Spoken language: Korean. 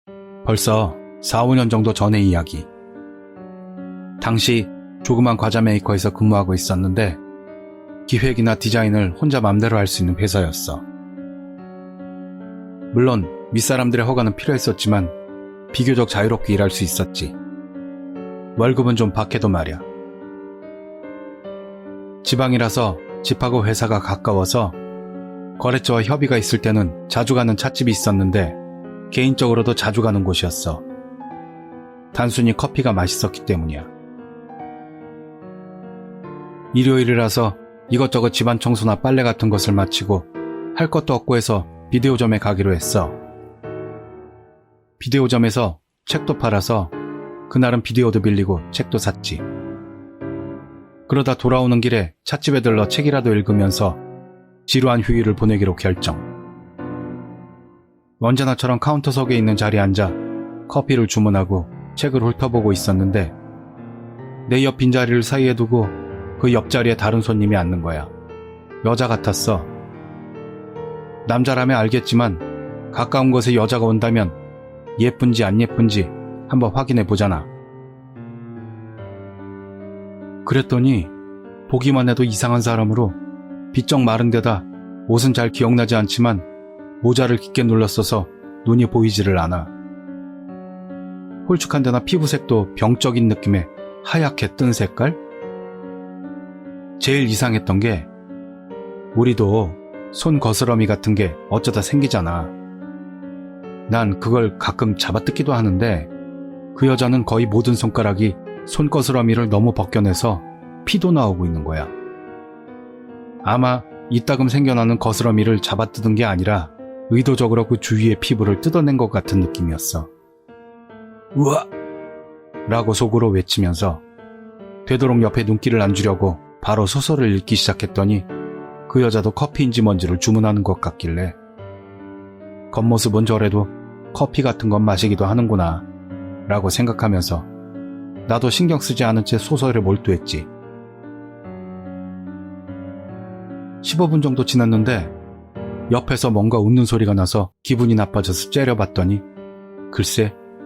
벌써 4, 5년 정도 전의 이야기. 당시 조그만 과자 메이커에서 근무하고 있었는데 기획이나 디자인을 혼자 맘대로 할 수 있는 회사였어. 물론 윗사람들의 허가는 필요했었지만 비교적 자유롭게 일할 수 있었지. 월급은 좀 박해도 말이야. 지방이라서 집하고 회사가 가까워서 거래처와 협의가 있을 때는 자주 가는 찻집이 있었는데 개인적으로도 자주 가는 곳이었어. 단순히 커피가 맛있었기 때문이야. 일요일이라서 이것저것 집안 청소나 빨래 같은 것을 마치고 할 것도 없고 해서 비디오점에 가기로 했어. 비디오점에서 책도 팔아서 그날은 비디오도 빌리고 책도 샀지. 그러다 돌아오는 길에 찻집에 들러 책이라도 읽으면서 지루한 휴일을 보내기로 결정. 언제나처럼 카운터석에 있는 자리에 앉아 커피를 주문하고 책을 훑어보고 있었는데 내 옆 빈자리를 사이에 두고 그 옆자리에 다른 손님이 앉는 거야. 여자 같았어. 남자라면 알겠지만 가까운 곳에 여자가 온다면 예쁜지 안 예쁜지 한번 확인해 보잖아. 그랬더니 보기만 해도 이상한 사람으로 비쩍 마른 데다 옷은 잘 기억나지 않지만 모자를 깊게 눌렀어서 눈이 보이지를 않아. 홀쭉한 데나 피부색도 병적인 느낌의 하얗게 뜬 색깔? 제일 이상했던 게 우리도 손 거스러미 같은 게 어쩌다 생기잖아. 난 그걸 가끔 잡아뜯기도 하는데 그 여자는 거의 모든 손가락이 손 거스러미를 너무 벗겨내서 피도 나오고 있는 거야. 아마 이따금 생겨나는 거스러미를 잡아뜯은 게 아니라 의도적으로 그 주위의 피부를 뜯어낸 것 같은 느낌이었어. 우와! 라고 속으로 외치면서 되도록 옆에 눈길을 안 주려고 바로 소설을 읽기 시작했더니 그 여자도 커피인지 뭔지를 주문하는 것 같길래 겉모습은 저래도 커피 같은 건 마시기도 하는구나 라고 생각하면서 나도 신경 쓰지 않은 채 소설에 몰두했지. 15분 정도 지났는데 옆에서 뭔가 웃는 소리가 나서 기분이 나빠져서 째려봤더니 글쎄